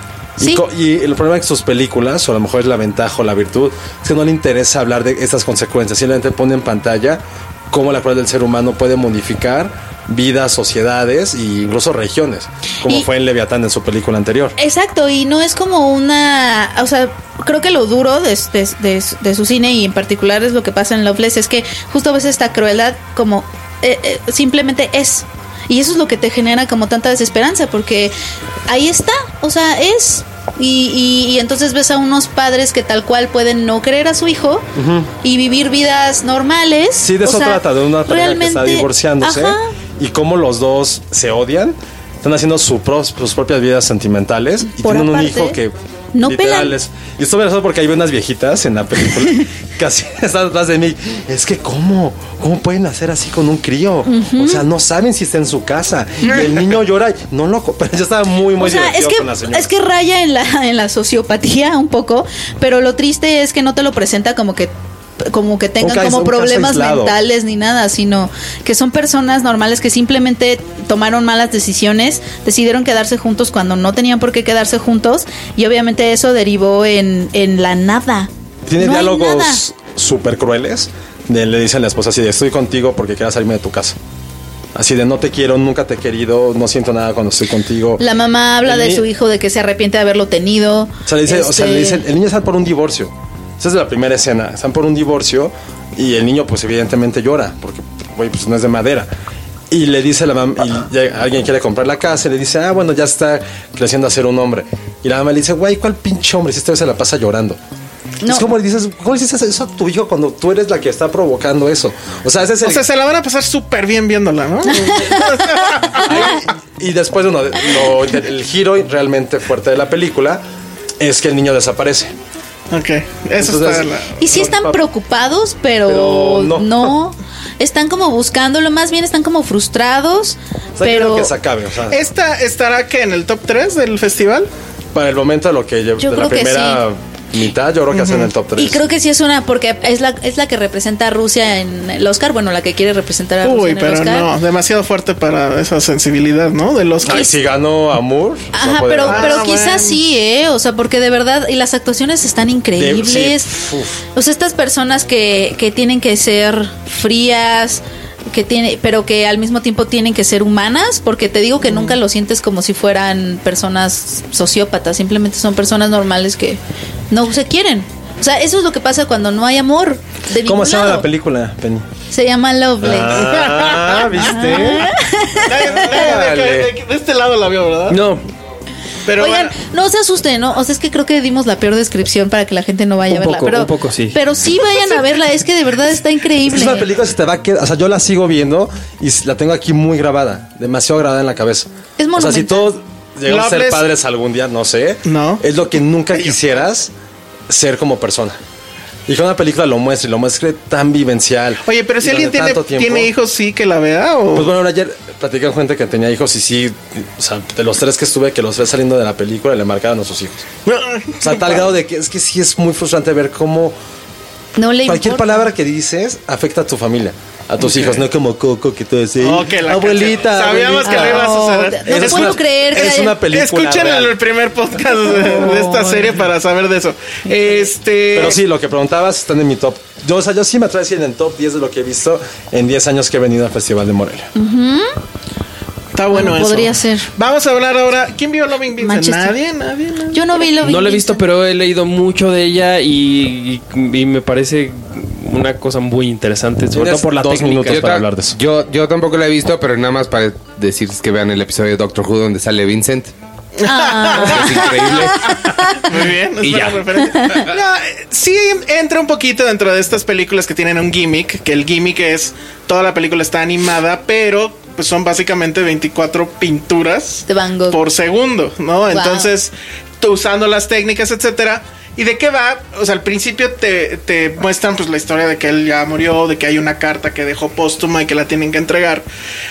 Y Sí. co- Y, el problema es que sus películas, o a lo mejor es la ventaja o la virtud, es que no le interesa hablar de estas consecuencias. Simplemente pone en pantalla cómo la crueldad del ser humano puede modificar vidas, sociedades e incluso regiones, como Y- fue en Leviatán en su película anterior. Exacto, y no es como una. O sea, creo que lo duro de, de- de- de su cine y en particular es lo que pasa en Loveless, es que justo ves esta crueldad como eh, eh, simplemente es. Y eso es lo que te genera como tanta desesperanza, porque ahí está, o sea, es. Y, y- y entonces ves a unos padres que tal cual pueden no creer a su hijo Ujú. y vivir vidas normales. Sí, de O eso sea, trata, de una pareja que está realmente- divorciándose Ajá. y cómo los dos se odian, están haciendo su pro- sus propias vidas sentimentales y Por tienen aparte, un hijo que no pelan. es- Y esto me pasó porque hay unas viejitas en la película casi están atrás de mí. Es que cómo, cómo pueden hacer así con un crío. O sea, no saben si está en su casa. Y el niño llora, y no lo, co- pero yo estaba muy muy O sea, divertido es que, con la señora. es que raya en la, en la sociopatía un poco, pero lo triste es que no te lo presenta como que como que tengan Un caso- como un caso problemas aislado. mentales ni nada, sino que son personas normales que simplemente tomaron malas decisiones, decidieron quedarse juntos cuando no tenían por qué quedarse juntos y obviamente eso derivó en, en la nada. Tiene No hay nada. diálogos súper crueles. de- le dice a la esposa así de estoy contigo porque quiero salirme de tu casa. Así de no te quiero, nunca te he querido, no siento nada cuando estoy contigo. La mamá habla El de ni- su hijo de que se arrepiente de haberlo tenido. O sea, le dice, o sea, Este, le dice, el niño está por un divorcio. Esa es la primera escena. Están por un divorcio y el niño, pues evidentemente llora, porque güey, pues no es de madera. Y le dice la mamá, y ya alguien quiere comprar la casa, y le dice, ah, bueno, ya está creciendo a ser un hombre. Y la mamá le dice, güey, ¿cuál pinche hombre? Si este se la pasa llorando. No. Es como le dices, ¿cómo le dices eso a tu hijo cuando tú eres la que está provocando eso? O sea, ese es el- O sea, se la van a pasar súper bien viéndola, ¿no? Y después, bueno, de- lo- el giro realmente fuerte de la película es que el niño desaparece. ok, eso Entonces, está... la- Y sí están preocupados, pero, Pero no. no. Están como buscándolo, más bien están como frustrados, O sea, pero eh, creo que se acabe. o sea, ¿Esta estará que en el top 3 del festival? para el momento de lo que lle- Yo de la creo que primera mitad, yo creo que hacen el top 3. y creo que sí es una porque es la es la que representa a Rusia en el Oscar, bueno, la que quiere representar a Rusia Uy, en el pero Oscar. no, demasiado fuerte para esa sensibilidad, ¿no? De los Ay, si ganó Amor. Ajá, pero, Ah, pero bueno. quizás sí, ¿eh? O sea, porque de verdad, y las actuaciones están increíbles. sí, uf. O sea, estas personas que, que tienen que ser frías, que tiene, pero que al mismo tiempo tienen que ser humanas, porque te digo que nunca lo sientes como si fueran personas sociópatas, simplemente son personas normales que no se quieren. O sea, eso es lo que pasa cuando no hay amor. de ¿Cómo ningún se llama lado. la película, Penny? Se llama Lovelace. Ah, ¿viste? Nadie- Ah. nadie de, Dale. de- de este lado la vio, ¿verdad? No, Pero Oigan, bueno, no se asusten, ¿no? O sea, es que creo que dimos la peor descripción para que la gente no vaya Un a verla. poco, pero, un poco sí. Pero sí vayan a verla, es que de verdad está increíble. Es una película que se te va a quedar. O sea, yo la sigo viendo y s- la tengo aquí muy grabada, demasiado grabada en la cabeza. Es O sea, si monumental. todos llegamos a ser Loveless- padres algún día, no sé. No. Es lo que nunca quisieras ser como persona. Y que una película lo muestre, y lo muestre tan vivencial. Oye, pero si y alguien durante tiene, tanto tiempo. tiene hijos, sí que la vea o... Pues bueno, ahora ayer platicé con gente que tenía hijos y sí, o sea, de los tres que estuve, que los tres saliendo de la película le marcaron a sus hijos. O sea, tal grado de que es que sí es muy frustrante ver cómo no le cualquier importa. palabra que dices afecta a tu familia, a tus hijos, no como Coco que tú decís. Oh, que la abuelita. canción. Sabíamos que le iba a suceder. No, no Es puedo una- creer que es haya- una película. Escuchen real. el primer podcast de, de esta serie para saber de eso. Este... Pero sí, lo que preguntabas están en mi top. Yo, o sea, yo sí me atrevo a decir en el top 10 de lo que he visto en 10 años que he venido al Festival de Morelia. Está bueno eso. Podría ser. Vamos a hablar ahora. ¿Quién vio Loving Vincent? Manchester. Nadie, nadie, nadie. Yo no vi lo no la he visto, pero he leído mucho de ella y, y- y me parece una cosa muy interesante, sobre todo Tienes por la dos técnica. minutos Yo para ta- hablar de eso. Yo, yo tampoco la he visto, pero nada más para decirles que vean el episodio de Doctor Who donde sale Vincent. Es increíble. Muy bien, es Y buena ya. referencia. No, eh, sí entra un poquito dentro de estas películas que tienen un gimmick, que el gimmick es toda la película está animada, pero pues son básicamente 24 pinturas De Van Gogh. por segundo, ¿no? Entonces, tú usando las técnicas, etcétera. ¿Y de qué va? O sea, al principio te, te muestran pues la historia de que él ya murió, de que hay una carta que dejó póstuma y que la tienen que entregar.